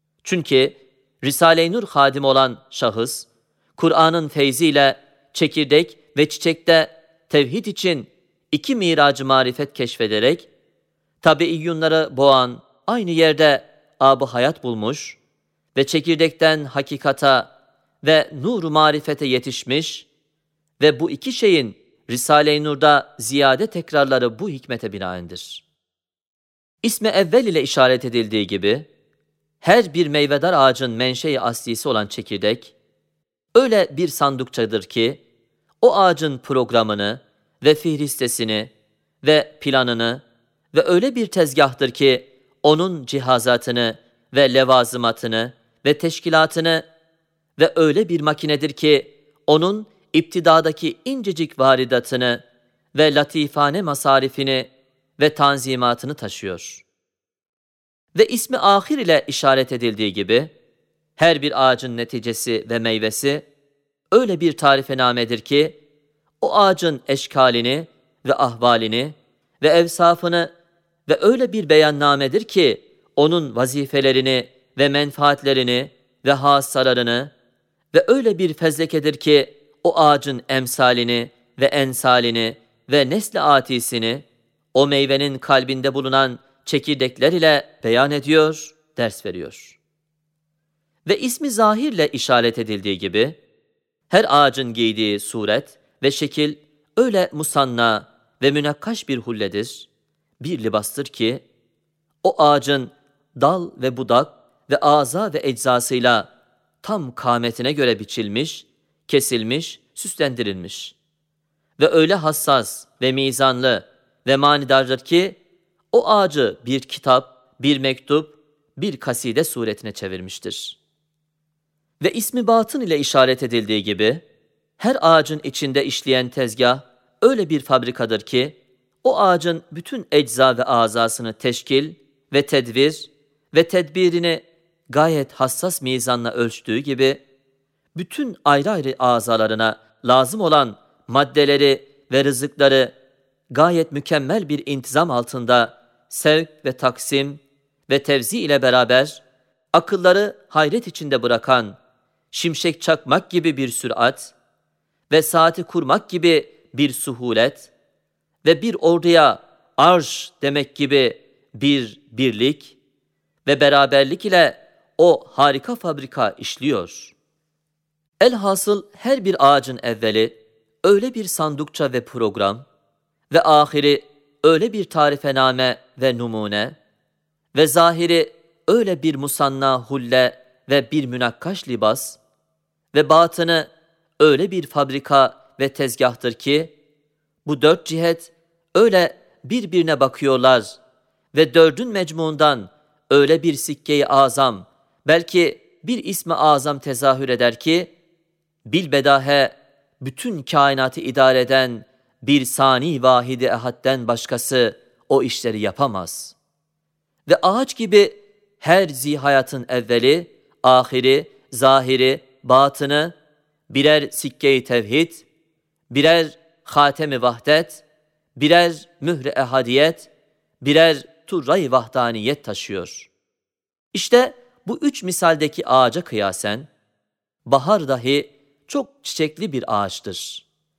Çünkü Risale-i Nur hadim olan şahıs, Kur'an'ın feyziyle çekirdek ve çiçekte tevhid için iki miracı marifet keşfederek, tabiiyyunları boğan aynı yerde abı hayat bulmuş ve çekirdekten hakikata ve nur marifete yetişmiş ve bu iki şeyin Risale-i Nur'da ziyade tekrarları bu hikmete binaendir. İsmi evvel ile işaret edildiği gibi, her bir meyvedar ağacın menşei aslisi olan çekirdek, öyle bir sandukçadır ki, o ağacın programını ve fihristesini ve planını ve öyle bir tezgahtır ki, onun cihazatını ve levazımatını ve teşkilatını ve öyle bir makinedir ki onun iptidadaki incecik varidatını ve latifane masarifini ve tanzimatını taşıyor. Ve ismi ahir ile işaret edildiği gibi, her bir ağacın neticesi ve meyvesi öyle bir tarifenamedir ki, o ağacın eşkalini ve ahvalini ve evsafını ve öyle bir beyannamedir ki, onun vazifelerini ve menfaatlerini ve hassalarını ve öyle bir fezlekedir ki o ağacın emsalini ve ensalini ve nesli atisini o meyvenin kalbinde bulunan çekirdekler ile beyan ediyor, ders veriyor. Ve ismi zahirle işaret edildiği gibi, her ağacın giydiği suret ve şekil öyle musanna ve münakkaş bir hulledir, bir libastır ki, o ağacın dal ve budak ve ağza ve eczasıyla tam kâmetine göre biçilmiş, kesilmiş, süslendirilmiş. Ve öyle hassas ve mizanlı ve manidardır ki, o ağacı bir kitap, bir mektup, bir kaside suretine çevirmiştir. Ve ismi batın ile işaret edildiği gibi, her ağacın içinde işleyen tezgah öyle bir fabrikadır ki, o ağacın bütün ecza ve azasını teşkil ve tedvir ve tedbirini gayet hassas mizanla ölçtüğü gibi, bütün ayrı ayrı azalarına lazım olan maddeleri ve rızıkları gayet mükemmel bir intizam altında sevk ve taksim ve tevzi ile beraber akılları hayret içinde bırakan şimşek çakmak gibi bir sürat ve saati kurmak gibi bir suhulet ve bir orduya arş demek gibi bir birlik ve beraberlik ile o harika fabrika işliyor. Elhasıl her bir ağacın evveli öyle bir sandukça ve program ve ahiri öyle bir tarifename ve numune ve zahiri öyle bir musanna hulle ve bir münakkaş libas ve batını öyle bir fabrika ve tezgahtır ki bu dört cihet öyle birbirine bakıyorlar ve dördün mecmuundan öyle bir sikkeyi azam belki bir ismi azam tezahür eder ki bilbedahe bütün kainatı idare eden bir sani vahidi ehadden başkası o işleri yapamaz. Ve ağaç gibi her zihayatın evveli, ahiri, zahiri, batını birer sikke-i tevhid, birer hatemi vahdet, birer mühre ehadiyet, birer turray vahdaniyet taşıyor. İşte bu üç misaldeki ağaca kıyasen, bahar dahi çok çiçekli bir ağaçtır.